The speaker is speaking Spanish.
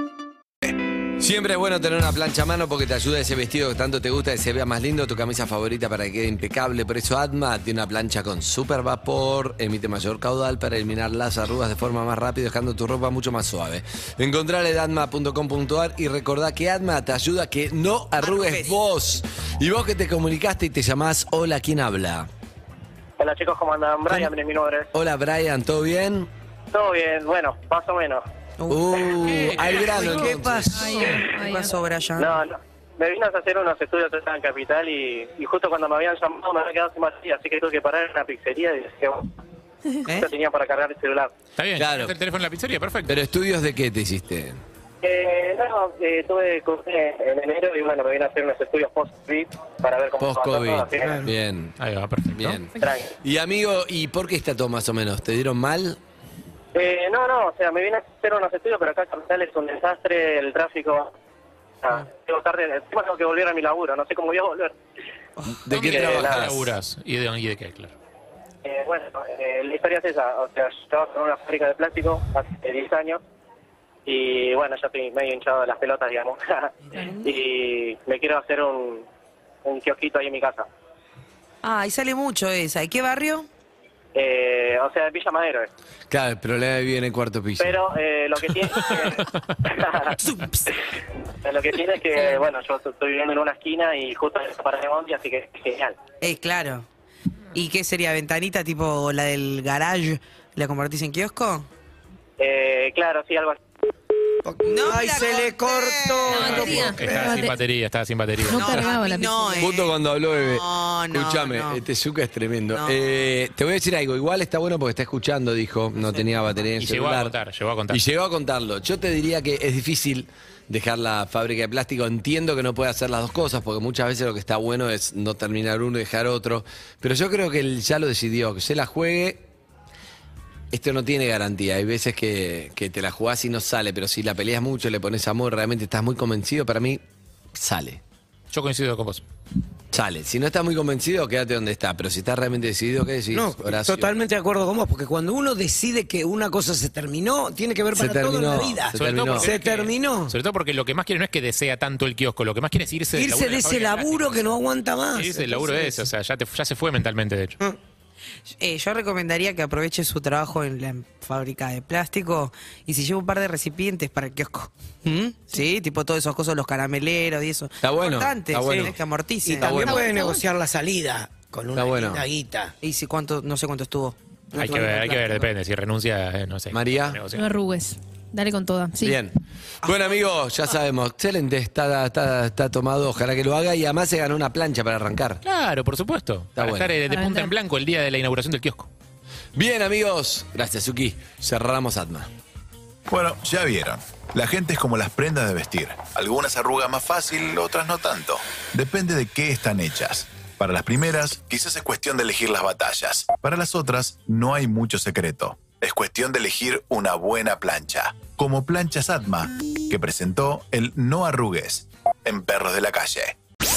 Siempre es bueno tener una plancha a mano porque te ayuda ese vestido que tanto te gusta que se vea más lindo, tu camisa favorita para que quede impecable. Por eso Atma tiene una plancha con super vapor, emite mayor caudal para eliminar las arrugas de forma más rápida, dejando tu ropa mucho más suave. Encontrar en atma.com.ar y recordá que Atma te ayuda a que no arrugues Arrugues. vos. Y vos que te comunicaste y te llamás, hola, ¿quién habla? Hola chicos, ¿cómo andan? Brian, de mi nombre. Hola Brian, ¿todo bien? Todo bien, bueno, más o menos. Uh, al grano. ¿Qué entonces. pasó? ¿Qué ay, pasó, Brian? No, no. Me vine a hacer unos estudios acá en Capital y, y justo cuando me habían llamado me había quedado sin batería, así que tuve que parar en una pizzería y decía, ¿Eh? no tenía para cargar el celular. Está bien, Claro. claro. el teléfono en la pizzería, perfecto. Pero estudios de qué te hiciste? Eh, no, eh, tuve cursé en enero y bueno, me vine a hacer unos estudios post-COVID para ver cómo estaba todo, Post-COVID. así que, Bien. Ahí va, perfecto. Bien. tranqui. Y amigo, ¿y por qué está todo más o menos? ¿Te dieron mal? Eh, no, no, o sea, me vine a hacer unos estudios, pero acá en Capital es un desastre, el tráfico... Ah, llego tarde, encima tengo que volver a mi laburo, no sé cómo voy a volver. ¿De qué Eh, trabajas? nada. laburas? ¿Y de, y de qué, claro? Eh, bueno, eh, la historia es esa. O sea, yo trabajo en una fábrica de plástico hace 10 años y bueno, ya estoy medio hinchado de las pelotas, digamos. y me quiero hacer un, un kiosquito ahí en mi casa. Ah, y sale mucho esa. ¿Y qué barrio? Eh, o sea, Villa Madero. es. Claro, el problema vive en el cuarto piso. Pero eh, lo que tiene es que... lo que tiene es que, bueno, yo estoy viviendo en una esquina y justo en para de Bondi, así que genial. Eh, claro. ¿Y qué sería? ¿Ventanita tipo la del garage? ¿La convertís en kiosco? Eh, claro, sí, algo así. No Ay, me la se conté. le cortó. No, No tía. Estaba sin batería, estaba sin batería. No, cargaba la no, eh. Justo cuando habló bebé. No, no, Escúchame, no. este Zuka es tremendo. No. Eh, te voy a decir algo, igual está bueno porque está escuchando, dijo, no tenía batería en Y llegó celular. a contar, llegó a contar. Y llegó a contarlo. Yo te diría que es difícil dejar la fábrica de plástico. Entiendo que no puede hacer las dos cosas, porque muchas veces lo que está bueno es no terminar uno y dejar otro. Pero yo creo que él ya lo decidió, que se la juegue. Esto no tiene garantía. Hay veces que, que te la jugás y no sale, pero si la peleas mucho, le pones amor, realmente estás muy convencido, para mí, sale. Yo coincido con vos. Sale. Si no estás muy convencido, quédate donde está. Pero si estás realmente decidido, ¿qué decís? No, Horacio? totalmente de acuerdo con vos, porque cuando uno decide que una cosa se terminó, tiene que ver Se para todo en la terminó, vida. se Sobre todo terminó. porque- Se terminó. Sobre todo porque lo que más quiere no es que desea tanto el kiosco, lo que más quiere es irse, del Irse de ese laburo que no aguanta la más. fábrica de plástico. Irse del laburo de ese, o sea, ya, te- ya se fue mentalmente, de hecho. Eh, yo recomendaría que aproveche su trabajo en la fábrica de plástico y si lleva un par de recipientes para el kiosco. ¿Mm? Sí, tipo todos esos cosas, los carameleros y eso. Está bueno, Importante, está sí, bueno. tenés que amortice. Y también bueno. puede negociar la salida con una bueno. linda guita. Y si cuánto, no sé cuánto estuvo. Hay que ver, hay que ver, depende. Si renuncia, eh, no sé. María. negocia. No arrugues. Dale con toda. Sí. Bien. Bueno, amigo, ya sabemos. Excelente, está, está, está tomado. Ojalá que lo haga. Y además se ganó una plancha para arrancar. Claro, por supuesto. para bueno. estar eh, de Para punta entrar. en blanco el día de la inauguración del kiosco. Bien, amigos. Gracias, Suki. Cerramos Atma. Bueno, ya vieron. La gente es como las prendas de vestir. Algunas arrugan más fácil, otras no tanto. Depende de qué están hechas. Para las primeras, quizás es cuestión de elegir las batallas. Para las otras, no hay mucho secreto. Es cuestión de elegir una buena plancha. Como Planchas Atma, que presentó el No Arrugues en Perros de la Calle.